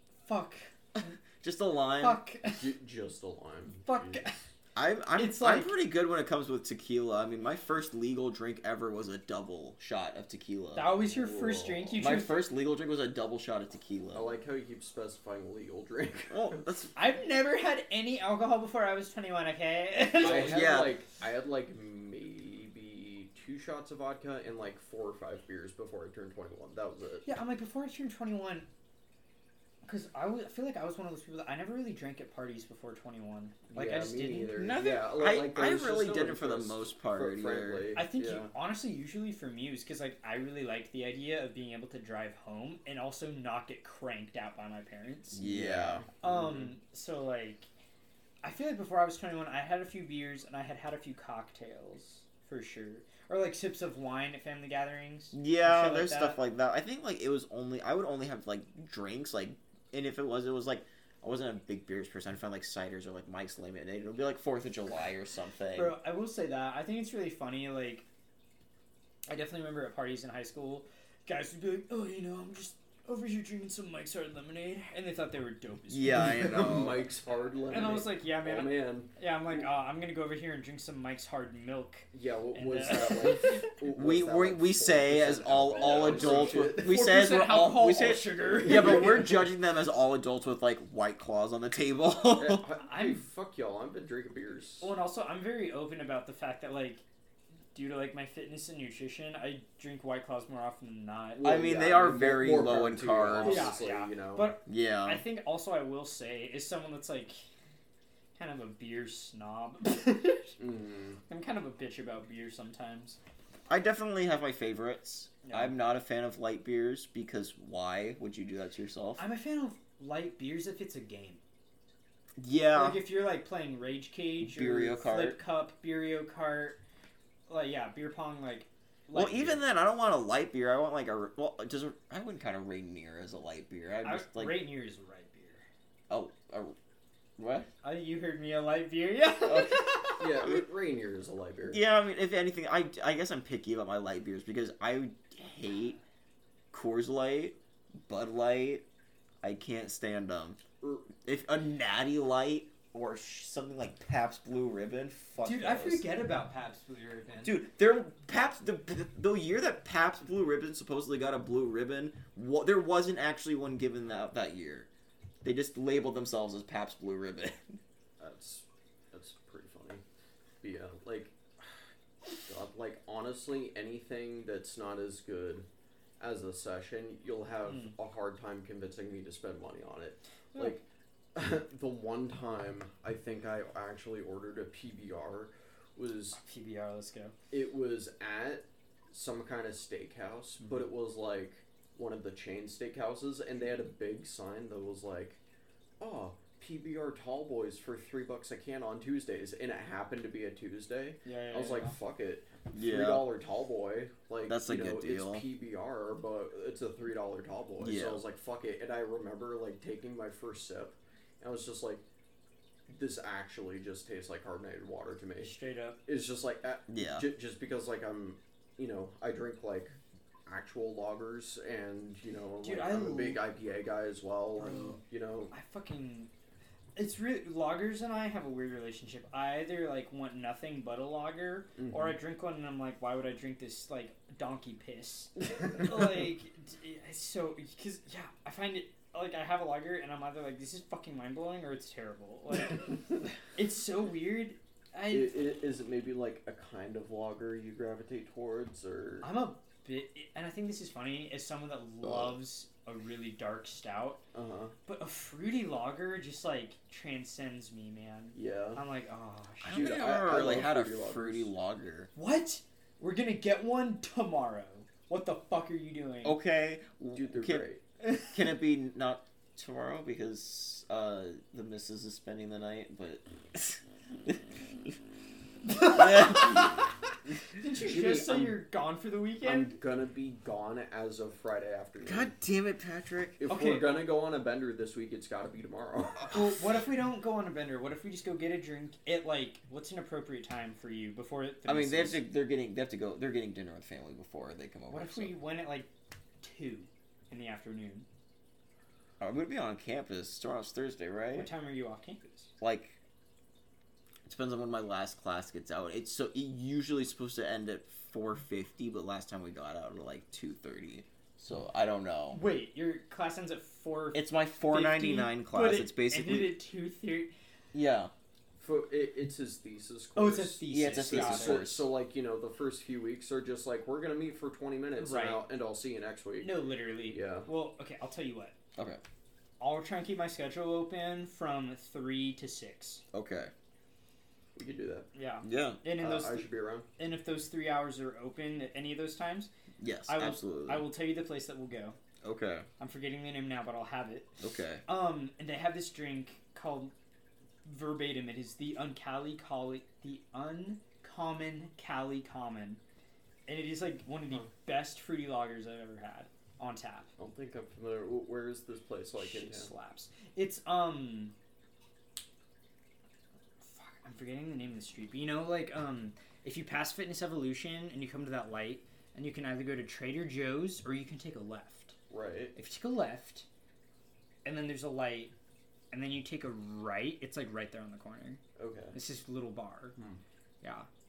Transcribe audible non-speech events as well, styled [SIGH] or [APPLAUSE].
Fuck. just a lime. Fuck. [LAUGHS] Ju- just a lime. Fuck. Jeez. I'm I'm, It's I'm like- pretty good when it comes with tequila. I mean, my first legal drink ever was a double shot of tequila. [LAUGHS] That was your first drink. You my chose. first legal drink was a double shot of I tequila. like how you keep specifying legal drink. Oh, [LAUGHS] that's I've never had any alcohol before I was 21. Okay. I [LAUGHS] had Yeah. like I had like maybe two shots of vodka and like four or five beers before I turned twenty one. That was it. Yeah, I'm like before I turned 21, because I was I feel like I was one of those people that I never really drank at parties before 21. Like yeah, I just me didn't. Neither. Nothing- Yeah, I, like, like, I there's just really no didn't for the interest, most fr- part. either. frankly. I think yeah. you, honestly, usually for me, it was because like I really liked the idea of being able to drive home and also not get cranked out by my parents. Yeah. Um, so like, I feel like before I was 21, I had a few beers and I had had a few cocktails for sure, or like sips of wine at family gatherings. Yeah, Shit like there's that. stuff like that. I think like it was only I would only have like drinks like, and if it was, it was like I wasn't a big beers person. I found like ciders or like Mike's Lemonade. It would be like Fourth of July or something. Bro, I will say that I think it's really funny. Like, I definitely remember at parties in high school, guys would be like, "Oh, you know, I'm just over here drinking some Mike's Hard Lemonade," and they thought they were dope as fuck. Yeah, [LAUGHS] [LAUGHS] I know. Mike's hard lemonade. And I was like, "Yeah, man, oh I'm- man, yeah." I'm like, oh, "I'm gonna go over here and drink some Mike's Hard Milk." yeah. What And, was uh, [LAUGHS] that like? What We- was that, we- like, we say 4% as [LAUGHS] all- alcohol all or some adults shit? with- we say as 4% we're all- alcohol, we say- all sugar. yeah, but we're judging them as all adults with like white claws on the table. [LAUGHS] Yeah, I, I'm- dude, fuck y'all. I've been drinking beers. [LAUGHS] Well, and also, I'm very open about the fact that like. Due to like my fitness and nutrition, I drink White Claws more often than not. I mean, they are very more low power in to you, carbs. Honestly, Yeah, yeah. you know. But yeah. I think also I will say is someone that's like kind of a [LAUGHS] beer snob. Mm. I'm kind of a bitch about beer sometimes. I definitely have my favorites. Yeah. I'm not a fan of light beers because why would you do that to yourself? I'm a fan of light beers if it's a game. Yeah, Like if you're like playing Rage Cage or Birrio Kart. Flip Cup, Birrio Kart, like yeah, beer pong like. Well, light even beer. then, I don't want a light beer. I want like a well. Does a, I wouldn't kind of Rainier as a light beer. I I, just like Rainier is a right beer. oh a, what? I, you heard me a light beer, yeah. Okay. Yeah, I mean, Rainier is a light beer. Yeah, I mean, if anything, I I guess I'm picky about my light beers because I hate Coors Light, Bud Light. I can't stand them. If a Natty Light or sh- something like Pabst Blue Ribbon, fuck [LAUGHS] Dude, I those. forget about Pabst Blue Ribbon. Dude, their Pabst the the year that Pabst Blue Ribbon supposedly got a blue ribbon, wa- there wasn't actually one given that that year. They just labeled themselves as Pabst Blue [LAUGHS] Ribbon. That's that's pretty funny. But yeah, like, God, like honestly, anything that's not as good as a session, you'll have Mm. a hard time convincing me to spend money on it. Yeah. Like, [LAUGHS] the one time I think I actually ordered a PBR was PBR, let's go. it was at some kind of steakhouse, Mm-hmm. but it was like one of the chain steakhouses, and they had a big sign that was like, "Oh, PBR Tall Boys for three bucks a can on Tuesdays," and it happened to be a Tuesday. Yeah, yeah. I was yeah, like, yeah. "Fuck it, three dollar Tall Boy." Like That's a you know, good deal. It's PBR, but it's a three dollar Tall Boy. So Yeah. I was like, "Fuck it," and I remember like taking my first sip, and I was just like. This actually just tastes like carbonated water to me. straight up. It's just like uh, Yeah. J- just because like I'm, you know, I drink like actual loggers, and you know, Dude, like, I I'm a l- big IPA guy as well. And, Bro. you know, I fucking. It's really loggers and I have a weird relationship. I either like want nothing but a lager, mm-hmm. or I drink one and I'm like, why would I drink this like donkey [LAUGHS] piss? [LAUGHS] like, d- it's so because yeah, I find it like I have a lager and I'm either like this is fucking mind blowing or it's terrible. Like, [LAUGHS] it's so weird. I I- i- is it maybe like a kind of lager you gravitate towards, or I'm a bit, and I think this is funny as someone that loves a really dark stout, uh huh, but a fruity lager just like transcends me, man. yeah? I'm like, oh shit. I don't Dude, think I- I've ever I really love had a fruity lagers. fruity lager. What? We're gonna get one tomorrow. What the fuck are you doing? Okay, Dude, they're can, great. can it be not tomorrow because uh, the missus is spending the night? But [LAUGHS] [LAUGHS] Didn't you Jimmy, just say I'm- you're gone for the weekend? I'm gonna be gone as of Friday afternoon. God damn it, Patrick! if Okay. we're gonna go on a bender this week, it's gotta be tomorrow. [LAUGHS] well, what if we don't go on a bender? What if we just go get a drink at like what's an appropriate time for you before? It I mean, they have finishes? to. They're getting. They have to go. They're getting dinner with family before they come over. What if so- we went at like two in the afternoon? I'm gonna be on campus. Tomorrow's Thursday, right? What time are you off campus? like it depends on when my last class gets out. It's so it usually supposed to end at four fifty, but last time we got out at like two thirty. So I don't know. Wait, your class ends at four. It's my four ninety nine class. It's basically ended at two thirty. yeah, For, it, it's his thesis Oh, course. it's a thesis. Yeah, it's a got thesis it. So, course. so like you know, the first few weeks are just like we're gonna meet for twenty minutes Right. now, and I'll see you next week. No, literally. Yeah. Well, okay, I'll tell you what. Okay. I'll try and keep my schedule open from three to six. okay, We could do that. Yeah. yeah, And in Uh, those, I should be around. and if those three hours are open at any of those times, yes, I will- absolutely. I will tell you the place that will go. Okay, I'm forgetting the name now, but I'll have it. okay. Um, and they have this drink called verbatim. It is the uncali cali, the uncommon cali common, and it is like one of the best fruity lagers I've ever had on tap. I don't think I'm familiar. Wh- Where is this place? Like in Shit town? slaps. It's um. Fuck, I'm forgetting the name of the street, but you know, like um, if you pass Fitness Evolution and you come to that light, and you can either go to Trader Joe's or you can take a left. Right. If you take a left, and then there's a light, and then you take a right, it's like right there on the corner. Okay. It's this little bar. Yeah,